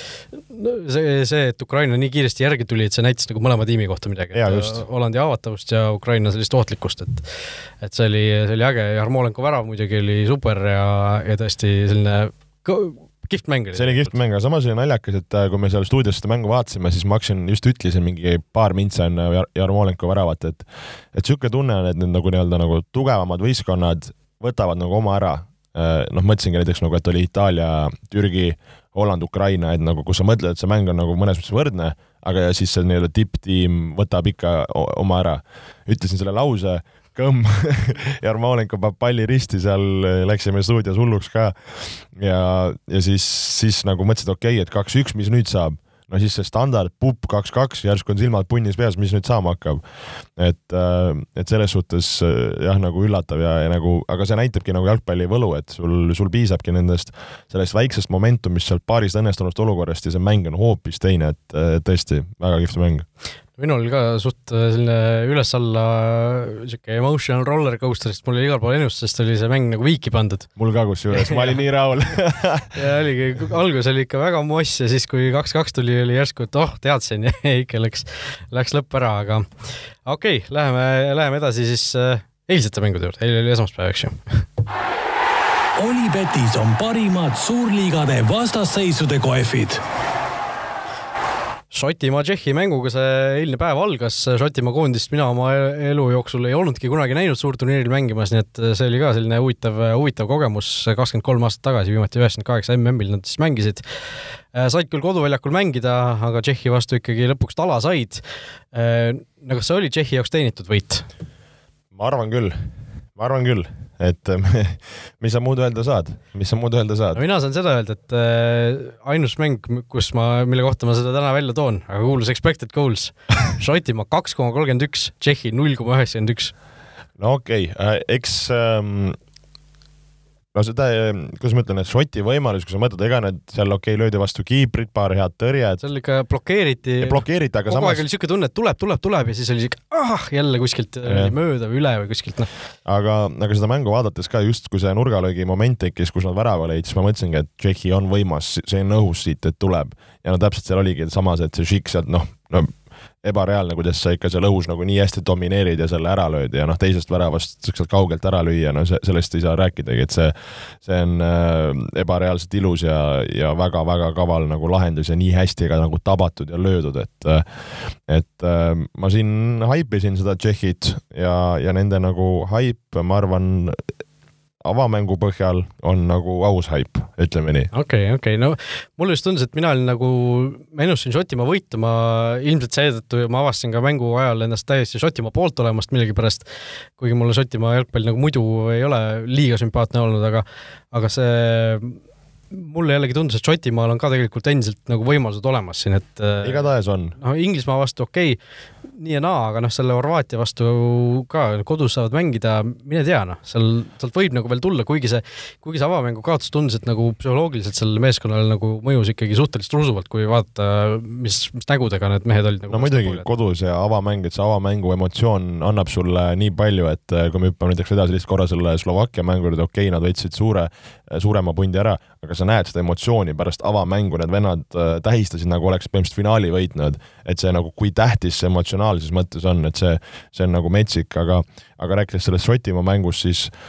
see, see, et Ukraina nii kiiresti järgi tuli, et see näitas nagu mõlema tiimi kohta midagi. Hollandi haavatavust ja Ukraina sellist ohtlikkust, et et see oli, see oli äge, Jarmolenko värav muidugi oli super ja, ja tõesti selline kihvt mäng oli. see oli kihvt mäng, aga samas oli naljakas, et äh, kui me seal stuudios seda mängu vaatasime, siis ma hakkasin, just ütlesin mingi paar mintsa enne Jar Jarmolenko väravat, et et niisugune tunne on, et need nagu nii-öelda nagu tugevamad võistkonnad võtavad nagu oma ära. Äh, noh, mõtlesingi näiteks nagu, et oli Itaalia, Türgi, Holland, Ukraina, et nagu kus sa mõtled, et see mäng on nagu mõnes mõttes võrdne, aga siis see nii-öelda tipptiim võtab ikka oma ära. ütlesin selle lause kõmm Jarmolenko paneb palli risti seal, läksime stuudios hulluks ka. ja, ja siis, siis nagu mõtlesid, okei okay,, et kaks-üks, mis nüüd saab no siis see standard pupp kaks-kaks, järsku on silmad punnis peas, mis nüüd saama hakkab. et, äh, et selles suhtes äh, jah, nagu üllatav ja, ja nagu, aga see näitabki nagu jalgpalli võlu, et sul, sul piisabki nendest, sellest väiksest momentumist sealt paarist õnnestunust olukorrast ja see mäng on hoopis teine, et äh, tõesti väga kihvt mäng minul ka suht äh, selline üles-alla sihuke emotional roller coaster, sest mul oli igal pool ennustusest oli see mäng nagu viiki pandud. mul ka kusjuures, ma olin nii rahul. Ja oligi, algus oli ikka väga moss ja siis, kui kaks-kaks tuli, oli järsku, et oh, teadsin ja ikka läks, läks lõpp ära, aga okei okay,, läheme, läheme edasi siis äh, eilsete mängude juurde, eile oli esmaspäev, eks ju. Olipetis on parimad suurliigade vastasseisude kohvid Šotimaa Tšehhi mänguga see eilne päev algas, Šotimaa koondist mina oma elu jooksul ei olnudki kunagi näinud suurturniiril mängimas, nii et see oli ka selline huvitav, huvitav kogemus, kakskümmend kolm aastat tagasi, viimati üheksakümmend kaheksa MM-il nad siis mängisid. said küll koduväljakul mängida, aga Tšehhi vastu ikkagi lõpuks tala said. no kas see oli Tšehhi jaoks teenitud võit? ma arvan küll, ma arvan küll et mis sa muud öelda saad, mis sa muud öelda saad no,? mina saan seda öelda, et äh, ainus mäng, kus ma, mille kohta ma seda täna välja toon, aga kuulus expected goals Šotimaa kaks koma kolmkümmend üks, Tšehhi null koma üheksakümmend üks. no okei okay. äh,, eks ähm, no seda, kuidas ma ütlen, et Šoti võimalus, kui sa mõtled, ega need seal okei okay,, löödi vastu kiiprit, paar head tõrjet. seal ikka blokeeriti. blokeeriti, aga kogu samas. aeg oli niisugune tunne, et tuleb, tuleb, tuleb ja siis oli siuke ah, jälle kuskilt ja. mööda või üle või kuskilt noh. aga, aga seda mängu vaadates ka just, kui see nurgalöögi moment tekkis, kus nad värava lõid, siis ma mõtlesingi, et Tšehhi on võimas, see on õhus siit, et tuleb. ja no täpselt seal oligi samas, et see Šik sealt noh, no ebareaalne, kuidas sa ikka seal õhus nagu nii hästi domineerid ja selle ära lööd ja noh, teisest väravast siukselt kaugelt ära lüüa, no see, sellest ei saa rääkidagi, et see, see on äh, ebareaalselt ilus ja, ja väga-väga kaval nagu lahendus ja nii hästi ka nagu tabatud ja löödud, et äh, et äh, ma siin haipisin seda Tšehhit ja, ja nende nagu haip, ma arvan, avamängu põhjal on nagu aus haip, ütleme nii. okei okay,, okei okay., no mulle just tundus, et mina olin nagu, ma ennustasin Šotimaa võitu, ma ilmselt seetõttu ma avastasin ka mängu ajal ennast täiesti Šotimaa poolt olemast millegipärast, kuigi mulle Šotimaa jalgpall nagu muidu ei ole liiga sümpaatne olnud, aga aga see mulle jällegi tundus, et Šotimaal on ka tegelikult endiselt nagu võimalused olemas siin, et igatahes on. noh, Inglismaa vastu okei okay,, nii ja naa, aga noh, selle Horvaatia vastu ka kodus saavad mängida, mine tea, noh, seal, sealt võib nagu veel tulla, kuigi see, kuigi see avamängu kaotus tundus, et nagu psühholoogiliselt sellele meeskonnale nagu mõjus ikkagi suhteliselt rusuvalt, kui vaadata, mis, mis nägudega need mehed olid nagu. no muidugi, kodus ja avamäng, et see avamängu emotsioon annab sulle nii palju, et eh, kui me hüppame näiteks edasi lihtsalt korra selle Slovakkia mängu juurde, okei okay,, nad võtsid suure, suurema pundi ära, aga sa näed seda emotsiooni pärast avamängu, need vennad eh, tähistasid nagu oleks põhimõtteliselt finaali võitnud, et see nagu, kui tähtis see emotsionaalne emotsionaalses mõttes on, et see, see on nagu metsik, aga, aga rääkides sellest Šotimaa mängust, siis